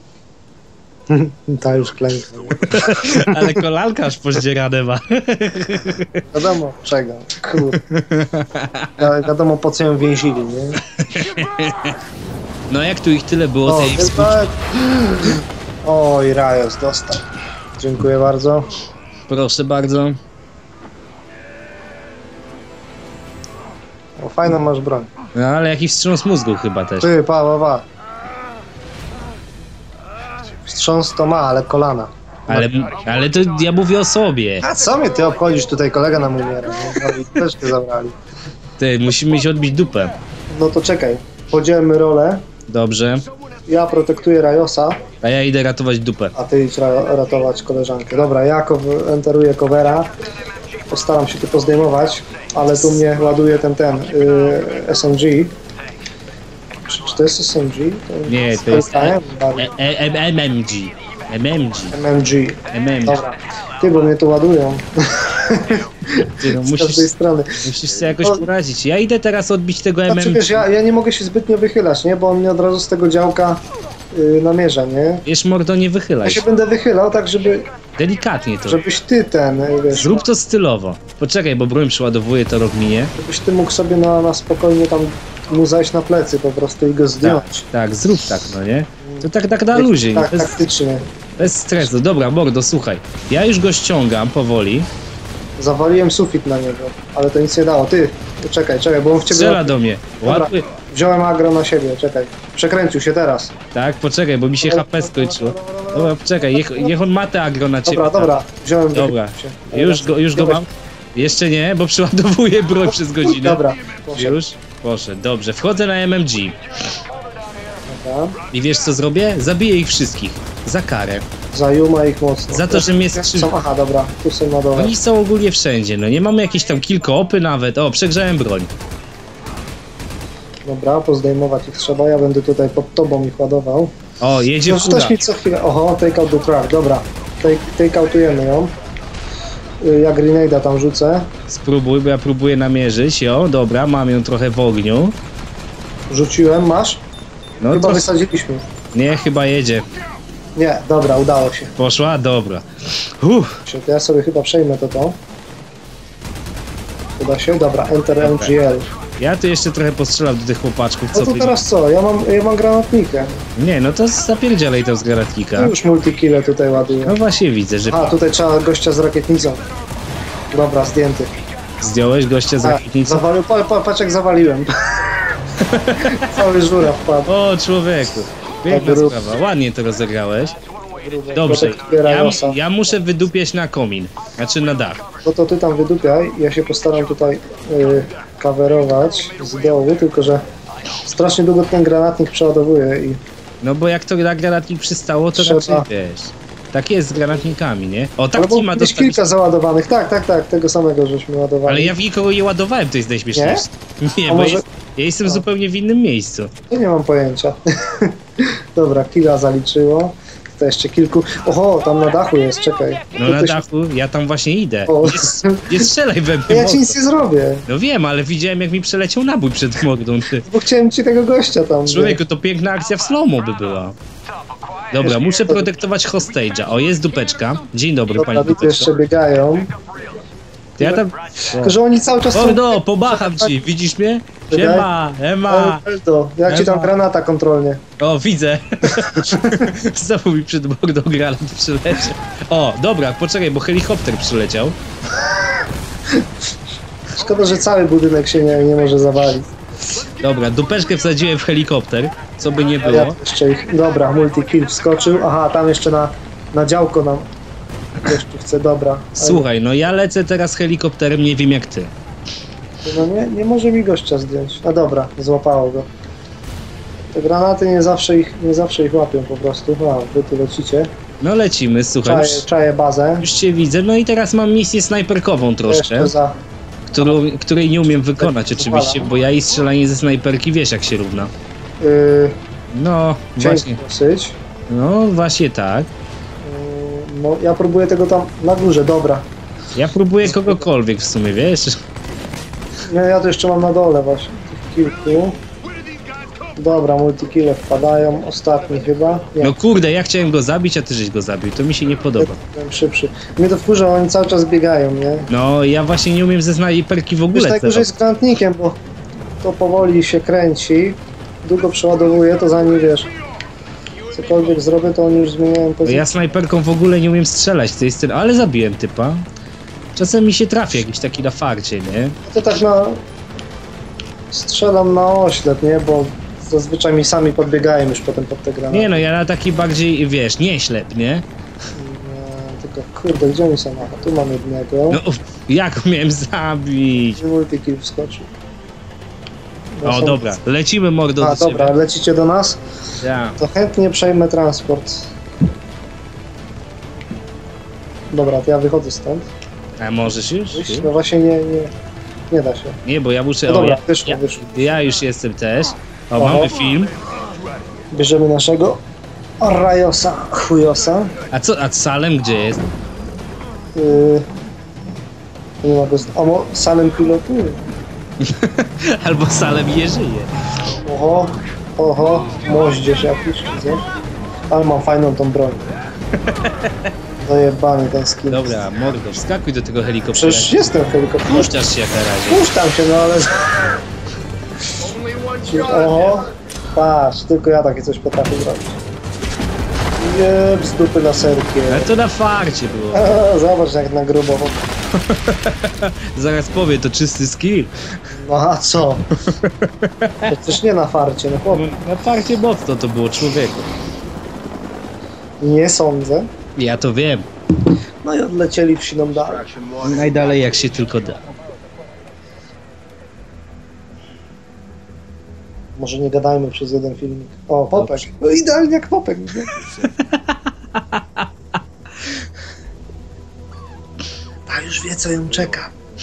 Ta już klękła. nie? Ale kolanka aż pozdzierane ma. Wiadomo czego, kurde. Ale wiadomo po co ją więzili, nie? No jak tu ich tyle było, O, tej tak. Oj, Rajos dostał. Dziękuję bardzo. Proszę bardzo. O, fajną masz broń. No ale jakiś wstrząs mózgu chyba też. Ty, pa, pa, pa. Wstrząs to ma, ale kolana. Ale, ale to ja mówię o sobie. A co mnie ty obchodzisz tutaj, kolega nam umiera. No też cię zabrali. Ty, musimy się odbić dupę. No to czekaj, podzielmy rolę. Dobrze. Ja protektuję Rajosa, A ja idę ratować dupę. a ty idź ra- ratować koleżankę. Dobra, ja enteruję covera. Postaram się tu pozdejmować, ale tu mnie ładuje ten, ten, y, SMG. Czy, czy to jest SMG? To Nie, to jest? E, e, e, MMG. MMG. MMG. MMG. Dobra. Ty, bo mnie tu ładują Ty, no, z musisz, każdej strony. musisz sobie jakoś No. poradzić. Ja idę teraz odbić tego Znaczy MMG. wiesz, ja, ja nie mogę się zbytnio wychylać, nie? Bo on mnie od razu z tego działka y, namierza, nie? Wiesz, mordo, nie Ja wychylaj się się. będę wychylał tak, żeby, Delikatnie to. żebyś ty ten, y, wiesz, Zrób to stylowo. Poczekaj, bo broń przeładowuje to Rogminie. żebyś ty mógł sobie na, na spokojnie tam mu zajść na plecy po prostu i go zdjąć. Tak, zrób tak, no nie? To tak, tak na luzie, Tak, bez, taktycznie. bez stresu. Dobra, mordo, słuchaj. Ja już go ściągam powoli. Zawaliłem sufit na niego, ale to nic nie dało. Ty, czekaj, czekaj, bo on w ciebie... Strzela do mnie. Dobra. Łapy. Wziąłem agro na siebie, czekaj. Przekręcił się teraz. Tak, poczekaj, bo mi się HP skończyło. Dobra, poczekaj, niech, niech on ma te agro na ciebie. Dobra, dobra, wziąłem Dobra. Już go, już go mam. Jeszcze nie, bo przeładowuję broń przez godzinę. Dobra, proszę. Już? Poszedł, dobrze. Wchodzę na MMG. Dobra. I wiesz co zrobię? Zabiję ich wszystkich. Za karę. Zajuma ich mocno. Za to, że mnie Jak skrzy... są, Aha, dobra, tu są na dole. Oni są ogólnie wszędzie, no nie mamy jakieś tam kilka opy nawet. O, przegrzałem broń. Dobra, pozdejmować ich trzeba, ja będę tutaj pod tobą ich ładował. O, jedzie No, mi co chwilę. Oho, take out the truck, dobra. Take, take outujemy ją. Y, Ja grenade'a tam rzucę. Spróbuj, bo ja próbuję namierzyć. Jo, dobra, mam ją trochę w ogniu. Rzuciłem, masz? No Chyba to... wysadziliśmy. Nie, chyba jedzie. Nie, dobra, udało się. Poszła? Dobra. Uff, To ja sobie chyba przejmę to to. Uda się? Dobra, enter MGL. Ja tu jeszcze trochę postrzelam do tych chłopaczków, co No to by... teraz co? Ja mam, ja mam granatnikę. Nie, no to zapierdzielej to z granatnika. Już multikille tutaj ładuję. No właśnie widzę, że A, tutaj trzeba gościa z rakietnicą. Dobra, zdjęty. zdjąłeś gościa z A, rakietnicy. zawalił, pa, pa, patrz jak zawaliłem. Cały żura wpadł. O, człowieku. Piękna Tak, rób. sprawa. Ładnie to rozegrałeś. Dobrze, ja, ja muszę wydupiać na komin. Znaczy na dach. No to ty tam wydupiaj, ja się postaram tutaj y, coverować z dołu, tylko że strasznie długo ten granatnik przeładowuje i No bo jak to na granatnik przystało, to Trzeba. raczej wiesz. Tak jest z granatnikami, nie? O, tak ci ma dostać. kilka załadowanych, tak, tak, tak, tego samego żeśmy ładowali. Ale ja w nikogo nie ładowałem, to jest najśmieszniejsze. Nie, A bo może- jest, ja jestem A. zupełnie w innym miejscu. Nie mam pojęcia. Dobra, killa zaliczyło. To jeszcze kilku. Oho, tam na dachu jest, czekaj. No na dachu, ja tam właśnie idę. O. Nie, nie strzelaj we mnie Ja ci nic nie zrobię, No wiem, ale widziałem jak mi przeleciał nabój przed mordą. Ty. bo chciałem ci tego gościa tam. Człowieku, to piękna akcja w slow by była. Dobra, muszę protektować hostage'a. O, jest dupeczka. Dzień dobry, Dobra, pani widzę, jeszcze biegają. To Ja tam... Tylko, że oni cały czas są... Mordo, pobacham ci, widzisz mnie? Siema, Ema. Eldo, jak ci tam Ema. granata kontrolnie? O, widzę. Znowu mi przed mordą granat przyleciał. O, dobra, poczekaj, bo helikopter przyleciał. Szkoda, że cały budynek się nie, nie może zawalić. Dobra, dupeczkę wsadziłem w helikopter, co by nie ja było. tu jeszcze ich... Dobra, multi-kill wskoczył. Aha, tam jeszcze na, na działko nam jeszcze chce, dobra. Słuchaj, no ja lecę teraz helikopterem, nie wiem jak ty. No nie, nie może mi gościa zdjąć. A dobra, złapało go. Te granaty nie zawsze ich, nie zawsze ich łapią po prostu. A, wy tu lecicie. No lecimy, słuchaj, Czaję, już, czaję bazę. już cię widzę. No i teraz mam misję snajperkową troszkę, za... którą, której nie umiem wykonać Tak, oczywiście, bo ja i strzelanie ze snajperki wiesz jak się równa. Yy, No, właśnie, dosyć. no właśnie tak. Yy, no, ja próbuję tego tam na górze, dobra. Ja próbuję kogokolwiek w sumie, wiesz? Nie, ja to jeszcze mam na dole właśnie. Tych kilku. Dobra, multikille wpadają. Ostatni chyba. Nie, No kurde, ja chciałem go zabić, a ty żeś go zabił, to mi się nie podoba. byłem szybszy. Mnie to wkurza, oni cały czas biegają, nie? No, ja właśnie nie umiem ze snajperki w Wiesz, ogóle najgorzej celować. z grantnikiem, bo to powoli się kręci, długo przeładowuje, to zanim wiesz, cokolwiek zrobię, to oni już zmieniają Bo pozycję. Ja snajperką w ogóle nie umiem strzelać z tej strony, ale zabiłem typa. Czasem mi się trafi jakiś taki na farcie, nie? To tak na... strzelam na oślep, nie? Bo zazwyczaj mi sami podbiegają już potem pod te granaty. Nie no, ja na taki bardziej, wiesz, nie ślep, nie? Nie, Tylko kurde, gdzie oni są? Aha, tu mam jednego. No, uf, jak miałem zabić? Multikill wskoczył. No O, są- dobra, lecimy mordo A, do dobra, ciebie. lecicie do nas? Ja. To chętnie przejmę transport. Dobra, to ja wychodzę stąd. A możesz już? Wyjść? No właśnie nie, nie, nie da się. Nie, bo ja muszę... No o, dobra, ja, wyszło, ja, wyszło. ja już jestem też. O, Oho. mamy film. Bierzemy naszego Rajosa, chujosa. A co, a Salem gdzie jest? Yy, nie ma go... mo, Salem pilotuje. Albo Salem nie żyje. Oho, oho, moździerz jakiś, coś. Ale mam fajną tą broń. Zajebany ten skin. Dobra, mordo, wskakuj do tego helikoptera. Przecież jestem w helikopterze. Puszczasz się jak na razie. Puszczam się, no ale... Oho, patrz, tylko ja takie coś potrafię zrobić. Jeb, z dupy laserkiem. Ale to na farcie było. A, Zobacz jak na grubo. Zaraz powie, to czysty skill. No a co? Przecież nie na farcie, no chłopie. Na farcie mocno to było, człowieku. Nie sądzę. Ja to wiem. No i odlecieli w siną dalej. Najdalej jak się tylko da. Może nie gadajmy przez jeden filmik. O, Popek. No idealnie jak Popek. nie? A już wie co ją czeka.